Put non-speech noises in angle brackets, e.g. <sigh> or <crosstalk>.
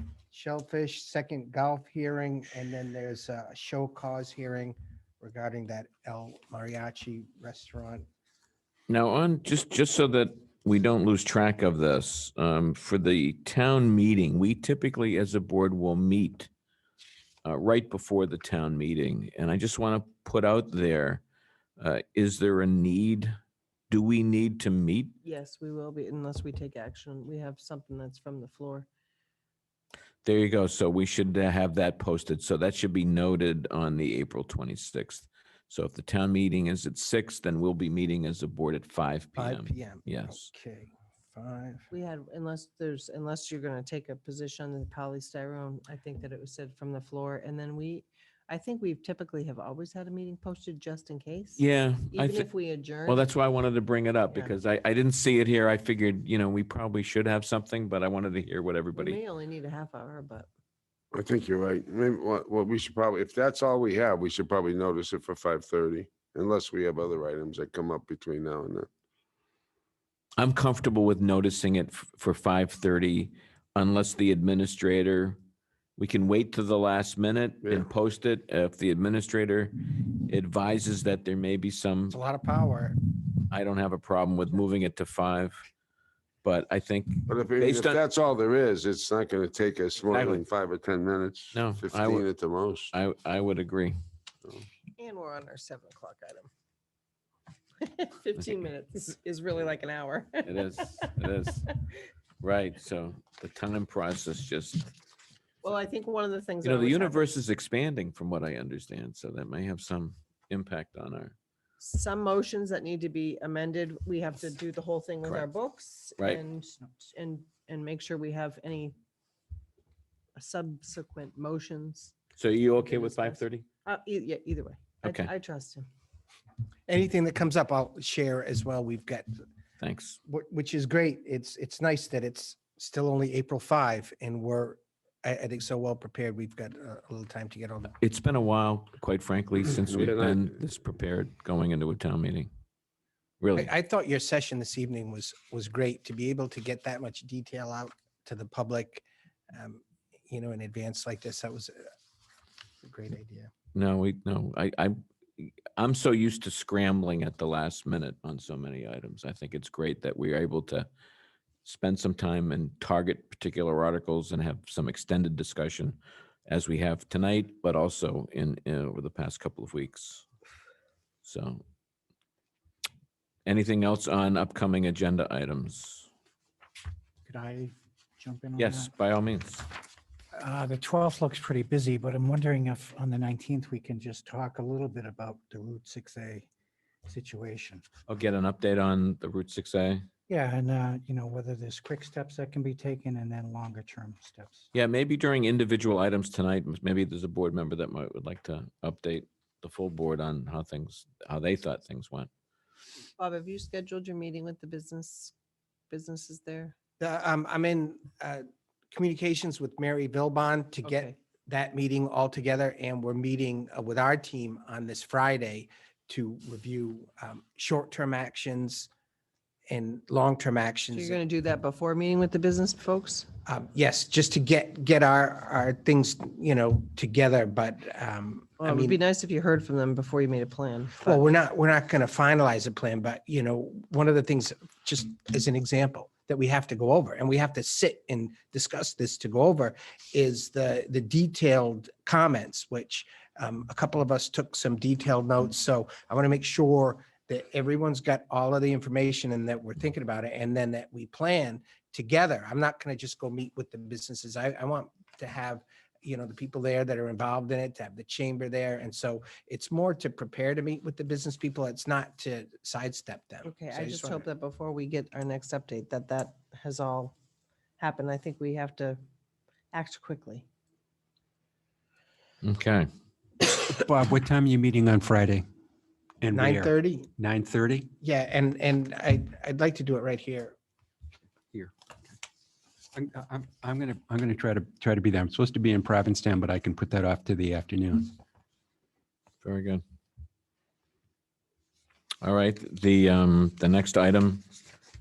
Shellfish, second golf hearing, and then there's a show cause hearing regarding that El Mariachi restaurant. Now, on, just, just so that we don't lose track of this, um, for the town meeting, we typically as a board will meet uh, right before the town meeting. And I just want to put out there, uh, is there a need? Do we need to meet? Yes, we will be unless we take action. We have something that's from the floor. There you go. So we should uh, have that posted. So that should be noted on the April 26th. So if the town meeting is at six, then we'll be meeting as a board at five Five PM. PM. Yes. Okay, five. We had, unless there's, unless you're gonna take a position on the polystyrene, I think that it was said from the floor. And then we, I think we've typically have always had a meeting posted just in case. Yeah. I Even thi- if we adjourn. Well, that's why I wanted to bring it up Yeah. because I, I didn't see it here. I figured, you know, we probably should have something, but I wanted to hear what We everybody. may only need a half hour, but I think you're right. Maybe, well, well, we should probably, if that's all we have, we should probably notice it for five thirty, unless we have other items that come up between now and then. I'm comfortable with noticing it f- for five thirty unless the administrator, we can wait to the last minute Yeah. and post it. If the administrator advises that there may be some, It's a lot of power. I don't have a problem with moving it to five. But I think, But if, even if Based on- that's all there is, it's not gonna take us more Exactly. than five or ten minutes. No, I would- Fifteen at the most. I, I would agree. and we're on our seven o'clock item. <laughs> Fifteen minutes is really like an hour. <laughs> It is, it is. Right, so the time process just Well, I think one of the things. You I know, the always have- universe is expanding from what I understand, so that may have some impact on our, some motions that need to be amended. We have to do the whole thing with our Correct. books. Right. And, and, and make sure we have any subsequent motions. so are you We okay can with discuss. five thirty? Uh, e- yeah, either way. I- Okay. I trust him. Anything that comes up, I'll share as well. We've got, Thanks. wh- which is great. It's, it's nice that it's still only April five and we're, I, I think so well prepared. We've got uh, a little time to get all the It's been a while, quite <clears throat> frankly, since we've Yeah, that- been this prepared going into a town meeting. I, Really, I thought your session this evening was, was great to be able to get that much detail out to the public, um, you know, in advance like this. That was a- a great idea. no, we, no, I, I, I'm so used to scrambling at the last minute on so many items. I think it's great that we're able to spend some time and target particular articles and have some extended discussion as we have tonight, but also in, in over the past couple of weeks. So anything else on upcoming agenda items? Could I jump in on that? Yes, by all means. Uh, The 12th looks pretty busy, but I'm wondering if on the 19th, we can just talk a little bit about the Route 6A situation. I'll get an update on the Route six A. Yeah, and, uh, you know, whether there's quick steps that can be taken and then longer-term steps. Yeah, maybe during individual items tonight, m- maybe there's a board member that might would like to update the full board on how things, how they thought things went. Bob, have you scheduled your meeting with the business, businesses there? Uh, Um, I'm in, uh, communications with Mary Vilbon to get Okay. that meeting all together and we're meeting uh, with our team on this Friday to review, um, short-term actions and long-term So actions. you're going to do that before meeting with the business folks? Um, yes, just to get, get our, our things, you know, together, but, um, Well, I it would mean. be nice if you heard from them before you made a plan. Well, but- we're not, we're not going to finalize a plan, but you know, one of the things, just as an example, that we have to go over and we have to sit and discuss this to go over is the, the detailed comments, which um, a couple of us took some detailed notes. So I want to make sure that everyone's got all of the information and that we're thinking about it and then that we plan together. I'm not going to just go meet with the businesses. I, I want to have, you know, the people there that are involved in it, to have the chamber there. And so it's more to prepare to meet with the business people. It's not to sidestep them. Okay, So I just wanna- hope that before we get our next update, that that has all happened. I think we have to act quickly. Okay. Bob, what time are you meeting on Friday? And Nine where? thirty? Nine thirty? Yeah, and, and I, I'd like to do it right here. I'm, I'm, I'm gonna, I'm gonna try to, try to be there. I'm supposed to be in Provincetown, but I can put that off to the afternoon. Very good. All right, the, um, the next item